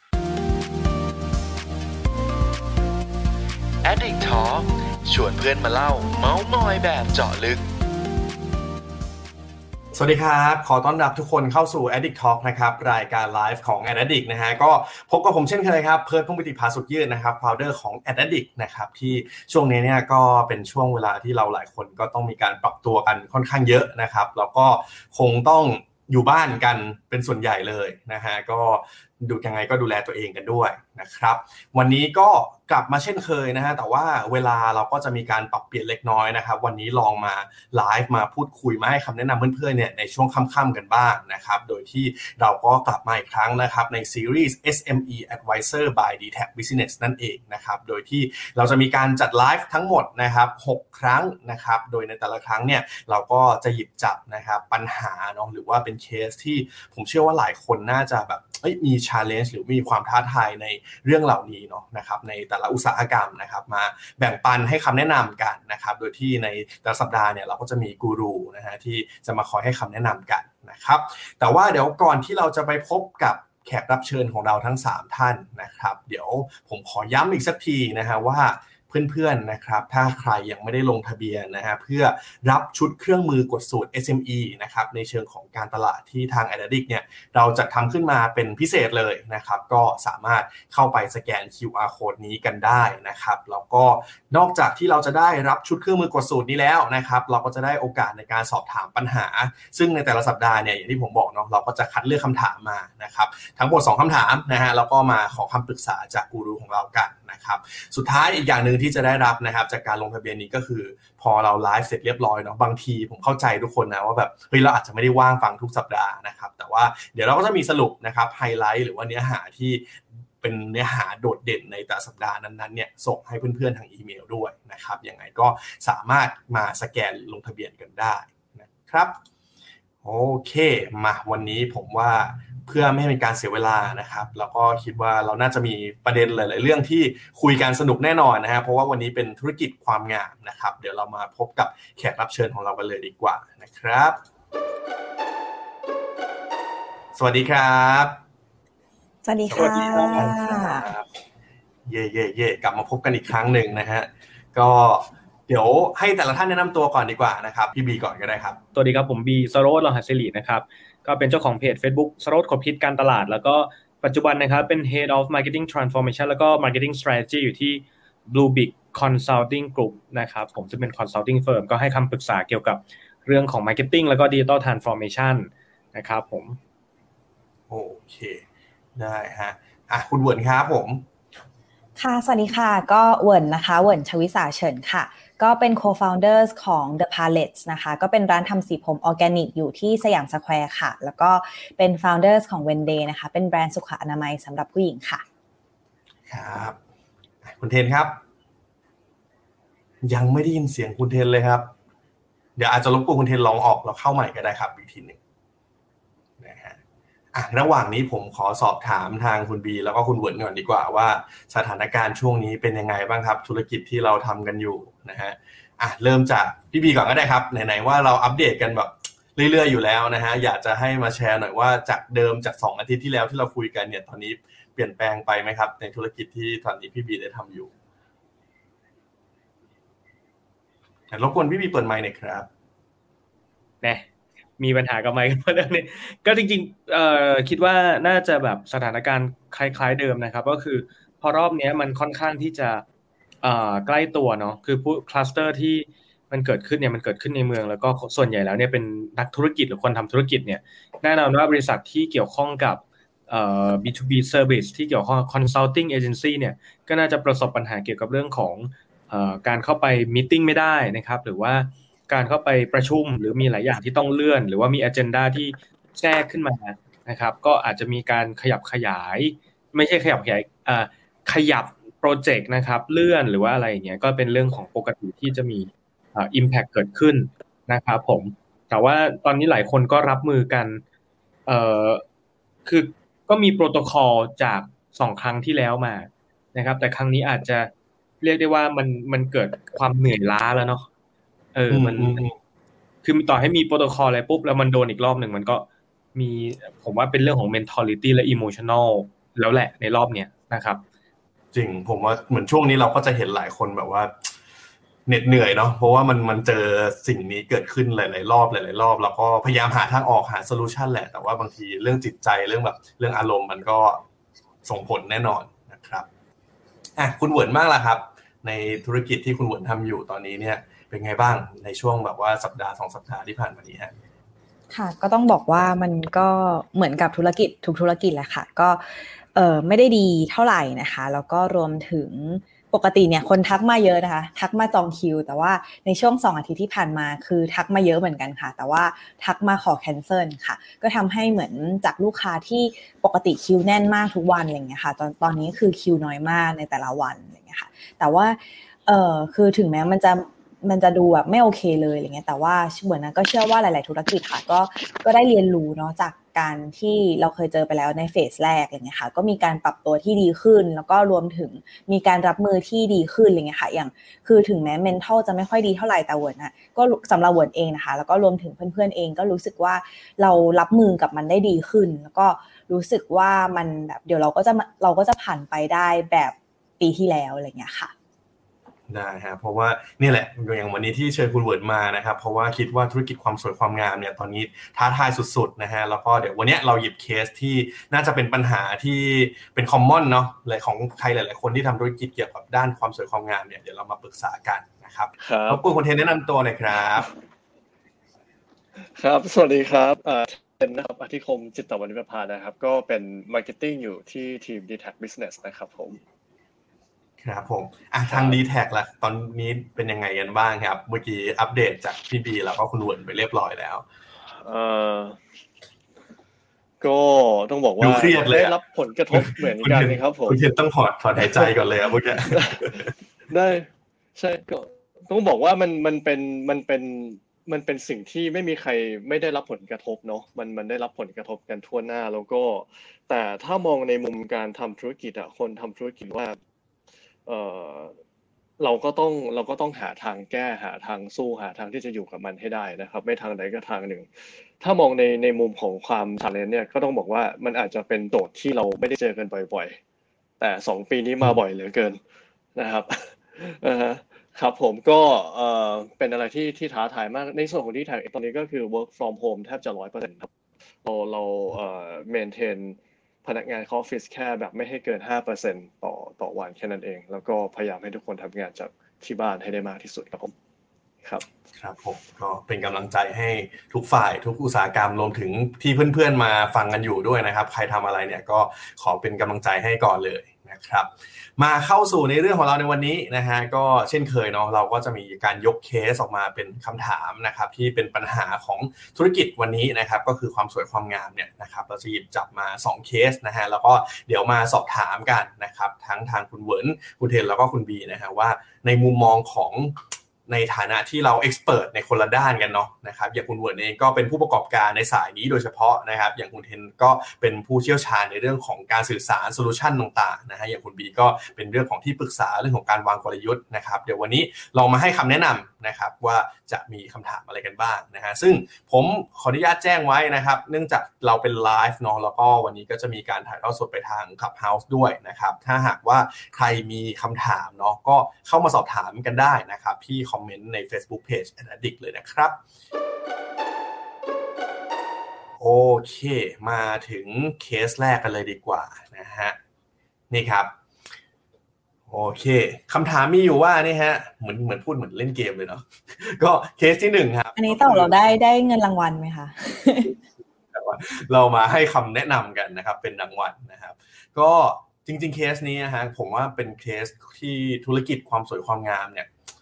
Addict Talk ชวนเพื่อนมาเล่า เมาส์มอยแบบเจาะลึก สวัสดีครับ ขอต้อนรับทุกคนเข้าสู่ Addict Talk นะครับ รายการไลฟ์ของ Addict นะฮะ ก็พบกับผมเช่นเคยครับ เพิร์ดพงปิติภาสุดยืดนะครับ founder ของ Addict นะครับ ที่ช่วงนี้เนี่ยก็เป็นช่วงเวลาที่เราหลายคนก็ต้องมีการปรับตัวกันค่อนข้างเยอะนะครับ แล้วก็คงต้องอยู่บ้านกันเป็นส่วนใหญ่เลยนะฮะ ก็ ดูยังไงก็ดูแลตัวเองกันด้วยนะครับ วันนี้ก็กลับมาเช่นเคยนะฮะแต่ว่าเวลาเราก็จะมีการปรับเปลี่ยนเล็กน้อยนะครับ วันนี้ลองมาไลฟ์มาพูดคุยมาให้คำแนะนำเพื่อนๆเนี่ยในช่วงค่ำๆกันบ้างนะครับ โดยที่เราก็กลับมาอีกครั้งนะครับ ในซีรีส์ SME Advisor by d t a c Business นั่นเองนะครับ โดยที่เราจะมีการจัดไลฟ์ทั้งหมดนะครับ6ครั้งนะครับ โดยในแต่ละครั้งเนี่ยเราก็จะหยิบจับนะครับปัญหาเนาะหรือว่าเป็นเคสที่ผมเชื่อว่าหลายคนน่าจะแบบ มีชาเลนจ์หรือมีความท้าทายในเรื่องเหล่านี้เนาะนะครับในแต่ละอุตสาหกรรมนะครับมาแบ่งปันให้คำแนะนำกันนะครับโดยที่ในแต่ละสัปดาห์เนี่ยเราก็จะมีกูรูนะฮะที่จะมาคอยให้คำแนะนำกันนะครับแต่ว่าเดี๋ยวก่อนที่เราจะไปพบกับแขกรับเชิญของเราทั้ง 3 ท่านนะครับ เดี๋ยวผมขอย้ำอีกสักทีนะฮะว่า เพื่อนๆนะครับถ้าใครยังไม่ได้ลงทะเบียนนะฮะเพื่อรับชุดเครื่องมือกดสูตร SME นะครับในเชิงของการตลาดที่ทาง a d d i c เนี่ยเราจะทำขึ้นมาเป็นพิเศษเลยนะครับก็สามารถเข้าไปสแกน QR code นี้กันได้นะครับแล้วก็นอกจากที่เราจะได้รับชุดเครื่องมือกดสูตรนี้แล้วนะครับเราก็จะได้โอกาสในการสอบถามปัญหา ซึ่งในแต่ละสัปดาห์เนี่ยอย่างที่ผมบอกเนาะเราก็จะคัดเลือกคำถามมานะครับทั้งหมด 2คำถามนะฮะแล้วก็มาขอคำปรึกษาจากกูรูของเรากันนะครับสุดท้ายอีกอย่างหนึ่งที่จะได้รับนะครับ จากการลงทะเบียนนี้ก็คือ พอเราไลฟ์เสร็จเรียบร้อยเนาะบางทีผมเข้าใจทุกคนนะว่าแบบเฮ้ยเราอาจจะไม่ได้ว่างฟังทุกสัปดาห์นะครับ แต่ว่าเดี๋ยวเราก็จะมีสรุปนะครับไฮไลท์หรือว่าเนื้อหาที่เป็นเนื้อหาโดดเด่นในแต่สัปดาห์นั้นๆเนี่ยส่งให้เพื่อนๆทางอีเมลด้วยนะครับยังไงก็สามารถมาสแกนลงทะเบียนกันได้นะครับโอเคมาวันนี้ผมว่า เพื่อไม่ให้เป็นการเสียเวลานะครับ แล้วก็คิดว่าเราน่าจะมีประเด็นหลาย ๆ เรื่องที่คุยกันสนุกแน่นอนนะครับเพราะว่าวันนี้เป็นธุรกิจความงามนะครับ เดี๋ยวเรามาพบกับแขกรับเชิญของเรากันเลยดีกว่านะครับ สวัสดีครับ สวัสดีค่ะเย่เย่เย่กลับมาพบกันอีกครั้งหนึ่งนะฮะก็เดี๋ยวให้แต่ละท่านแนะนำตัวก่อนดีกว่านะครับ พี่บีก่อนก็ได้ครับ สวัสดีครับผมบีสโรสลหัสิรินะครับ ก็เป็นเจ้าของเพจ Facebook สโรดขบพิษการตลาด แล้วก็ปัจจุบันนะครับเป็น Head of Marketing Transformation แล้วก็ Marketing Strategy อยู่ที่ Blue Big Consulting Group นะครับผมจะเป็น consulting firm ก็ให้คำปรึกษาเกี่ยวกับเรื่องของ Marketing แล้วก็ Digital Transformation นะครับผม โอเค ได้ฮะอะคุณเวิร์นครับผม ค่ะ สวัสดีค่ะ ก็เวิร์นนะคะ เวิร์นชวิสาเฉินค่ะ ก็เป็น co-founders ของ The Palettes นะคะ ก็เป็นร้านทำสีผมออร์แกนิกอยู่ที่สยามสแควร์ค่ะ แล้วก็เป็น founders ของ Wenday นะคะ เป็นแบรนด์สุขอนามัยสำหรับผู้หญิงค่ะ ครับ คุณเทนครับ ยังไม่ได้ยินเสียงคุณเทนเลยครับ เดี๋ยวอาจจะรบกวนคุณเทนลองออกแล้วเข้าใหม่ก็ได้ครับอีกทีหนึ่ง อะระหว่างนี้ผมขอสอบถามทางคุณบี แล้วก็คุณเวิร์นก่อนดีกว่าว่า สถานการณ์ช่วงนี้เป็นยังไงบ้างครับ ธุรกิจที่เราทำกันอยู่นะฮะอะเริ่มจากพี่บีก่อนก็ได้ครับไหนๆว่าเราอัปเดตกันแบบเรื่อยๆอยู่แล้วนะฮะอยากจะให้มาแชร์หน่อยว่าจากเดิมจาก 2 อาทิตย์ที่แล้วที่เราคุยกันเนี่ยตอนนี้เปลี่ยนแปลงไปไหมครับ ในธุรกิจที่ตอนนี้พี่บีได้ทำอยู่รบกวนพี่บีเปิดไมค์หน่อยครับเนี่ย มีปัญหากับไมค์กันเรื่องนี้ก็จริงๆเอ่อคิดว่าน่าจะแบบสถานการณ์คล้ายๆเดิมนะครับ ก็คือพอรอบนี้มันค่อนข้างที่จะเอ่อใกล้ตัวเนาะคือผู้คลัสเตอร์ที่มันเกิดขึ้นเนี่ยมันเกิดขึ้นในเมืองแล้วก็ส่วนใหญ่แล้วเนี่ยเป็นนักธุรกิจหรือคนทำธุรกิจเนี่ยแน่นอนว่าบริษัทที่เกี่ยวข้องกับเอ่อ B2B service ที่เกี่ยวข้อง consulting agency เนี่ยก็น่าจะประสบปัญหาเกี่ยวกับเรื่องของเอ่อการเข้าไปมิ팅ไม่ได้นะครับ หรือว่า การเข้าไปประชุม หรือมีหลายอย่างที่ต้องเลื่อน หรือว่ามีอ g e n d a ที่แทรกขึ้นมานะครับ ก็อาจจะมีการขยับขยาย ไม่ใช่ขยับขยายขยับโปรเจกต์นะครับ เลื่อนหรือว่าอะไรอย่างเงี้ยก็เป็นเรื่องของปกติที่จะมีอิมแพคเกิดขึ้นนะครับผม แต่ว่าตอนนี้หลายคนก็รับมือกันเอ่อคือก็มีโปรโตคอลจากสองครั้งที่แล้วมานะครับ แต่ครั้งนี้อาจจะเรียกได้ว่ามันมันเกิดความเหนื่อยล้าแล้วเนาะ เออมัน คือต่อให้มีโปรโตคอลอะไรปุ๊บแล้วมันโดนอีกรอบหนึ่งมันก็มีผมว่าเป็นเรื่องของ mentality และ emotional แล้วแหละในรอบเนี้ยนะครับ จริงผมว่าเหมือนช่วงนี้เราก็จะเห็นหลายคนแบบว่าเหน็ดเหนื่อยเนาะเพราะว่ามันมันเจอสิ่งนี้เกิดขึ้นหลาย ๆ รอบหลาย ๆ รอบ แล้วก็พยายามหาทางออกหาโซลูชันแหละแต่ว่าบางทีเรื่องจิตใจเรื่องแบบ เรื่องอารมณ์มันก็ส่งผลแน่นอนนะครับอะคุณเหวินมากละครับ ในธุรกิจที่คุณเหวินทำอยู่ตอนนี้เนี่ย เป็นไงบ้างในช่วงแบบว่าสัปดาห์สองสัปดาห์ที่ผ่านมานี้ฮะค่ะก็ต้องบอกว่ามันก็เหมือนกับธุรกิจทุกธุรกิจแหละค่ะ ก็เออไม่ได้ดีเท่าไหร่นะคะ แล้วก็รวมถึงปกติเนี่ยคนทักมาเยอะนะคะ ทักมาจองคิว แต่ว่าในช่วงสองอาทิตย์ที่ผ่านมาคือทักมาเยอะเหมือนกันค่ะ แต่ว่าทักมาขอแคนเซิลค่ะ ก็ทำให้เหมือนจากลูกค้าที่ปกติคิวแน่นมากทุกวันอะไรเงี้ยค่ะตอนตอนนี้คือคิวน้อยมากในแต่ละวันอะไรเงี้ยค่ะแต่ว่าเออคือถึงแม้มันจะ มันจะดูแบบไม่โอเคเลยอะไรเงี้ยแต่ว่าเหมือนนั้นก็เชื่อว่าหลาย ๆ ธุรกิจค่ะก็ก็ได้เรียนรู้เนาะจากการที่เราเคยเจอไปแล้วในเฟสแรกอย่างเงี้ยค่ะก็มีการปรับตัวที่ดีขึ้น แล้วก็รวมถึงมีการรับมือที่ดีขึ้นอะไรเงี้ยค่ะอย่างคือถึงแม้ mental จะไม่ค่อยดีเท่าไหร่แต่เวิร์นอะก็สำหรับเวิร์นเองนะคะ แล้วก็รวมถึงเพื่อน ๆ เองก็รู้สึกว่าเรารับมือกับมันได้ดีขึ้น แล้วก็รู้สึกว่ามันแบบเดี๋ยวเราก็จะเราก็จะผ่านไปได้แบบปีที่แล้วอะไรเงี้ยค่ะ ได้ฮะเพราะว่านี่แหละอย่างวันนี้ที่เชิญคุณเวิร์ดมานะครับ เพราะว่าคิดว่าธุรกิจความสวยความงามเนี่ยตอนนี้ท้าทายสุดๆนะฮะแล้วก็เดี๋ยววันนี้เราหยิบเคสที่น่าจะเป็นปัญหาที่เป็นคอมมอนเนาะเลยของใครหลาย ๆ คนที่ทำธุรกิจเกี่ยวกับด้านความสวยความงามเนี่ยเดี๋ยวเรามาปรึกษากันนะครับรบกวนคนเทนแนะนำตัวหน่อยครับ ครับ สวัสดีครับเป็นนะครับอธิคมจิตตวันนิพพานะครับ ก็เป็นมาร์เก็ตติ้งอยู่ที่ทีม d t a c Business นะครับผม ครับผมอะทางดีแท็กละตอนนี้เป็นยังไงกันบ้างครับ เมื่อกี้อัปเดตจากพี่บีแล้วก็คุณเวิร์นไปเรียบร้อยแล้วเออก็ต้องบอกว่าได้รับผลกระทบเหมือนกันนะครับผมคุณเทนต้องถอดถอดหายใจก่อนเลยครับเมื่อกี้ได้ใช่ก็ต้องบอกว่ามันมันเป็นมันเป็นมันเป็นสิ่งที่ไม่มีใครไม่ได้รับผลกระทบเนาะมันมันได้รับผลกระทบกันทั่วหน้าแล้วก็ แต่ถ้ามองในมุมการทำธุรกิจอะคนทำธุรกิจว่า เออเราก็ต้องเราก็ต้องหาทางแก้หาทางสู้หาทางที่จะอยู่กับมันให้ได้นะครับ ไม่ทางใดก็ทางหนึ่ง ถ้ามองในในมุมของความชาเลนเนี่ยก็ต้องบอกว่ามันอาจจะเป็นโจทย์ที่เราไม่ได้เจอกันบ่อย ๆ แต่สองปีนี้มาบ่อยเหลือเกินนะครับครับผมก็เออเป็นอะไรที่ที่ท้าทายมากในส่วนของที่ทางตอนนี้ก็คือ work from home แทบจะร้อยเปอร์เซ็นต์ครับเราเราเอ่อ maintain พนักงานเข้าออฟฟิศแค่แบบไม่ให้เกินห้าเปอร์เซ็นต่อ ต่อวันแค่นั้นเอง แล้วก็พยายามให้ทุกคนทำงานจากที่บ้านให้ได้มากที่สุดครับผมครับครับผมก็เป็นกำลังใจให้ทุกฝ่ายทุกอุตสาหกรรมรวมถึงที่เพื่อนๆมาฟังกันอยู่ด้วยนะครับ ใครทำอะไรเนี่ยก็ขอเป็นกำลังใจให้ก่อนเลย นะครับมาเข้าสู่ในเรื่องของเราในวันนี้นะฮะก็เช่นเคยเนาะเราก็จะมีการยกเคสออกมาเป็นคำถามนะครับที่เป็นปัญหาของธุรกิจวันนี้นะครับก็คือความสวยความงามเนี่ยนะครับเราจะหยิบจับมา 2 เคสนะฮะแล้วก็เดี๋ยวมาสอบถามกันนะครับทั้งทางคุณเวิร์นคุณเทนแล้วก็คุณบีนะฮะว่าในมุมมองของ ในฐานะที่เราเอ็กซ์เพรสในคนละด้านกันเนาะนะครับอย่างคุณเวิร์นเองก็เป็นผู้ประกอบการในสายนี้โดยเฉพาะนะครับ อย่างคุณเทนก็เป็นผู้เชี่ยวชาญในเรื่องของการสื่อสารโซลูชันต่างๆนะฮะอย่างคุณบีก็เป็นเรื่องของที่ปรึกษาเรื่องของการวางกลยุทธ์นะครับ เดี๋ยววันนี้เรามาให้คำแนะนำนะครับว่าจะมีคำถามอะไรกันบ้างนะฮะซึ่งผมขออนุญาตแจ้งไว้นะครับ เนื่องจากเราเป็นไลฟ์เนาะแล้วก็วันนี้ก็จะมีการถ่ายทอดสดไปทาง Clubhouse ด้วยนะครับถ้าหากว่าใครมีคำถามเนาะก็เข้ามาสอบถามกันได้นะครับที่คอมเมนต์ใน Facebook Page a d d i c t เลยนะครับ โอเค มาถึงเคสแรกกันเลยดีกว่านะฮะ นี่ครับ โอเคคำถามมีอยู่ว่านี่ฮะ เหมือนเหมือนพูดเหมือนเล่นเกมเลยเนาะก็เคสที่หนึ่งครับ อันนี้ต่อเราได้ได้เงินรางวัลไหมคะเรามาให้คำแนะนำกันนะครับ เป็นรางวัลนะครับ ก็จริงๆ เคสนี้นะฮะผมว่าเป็นเคสที่ธุรกิจความสวยความงามเนี่ย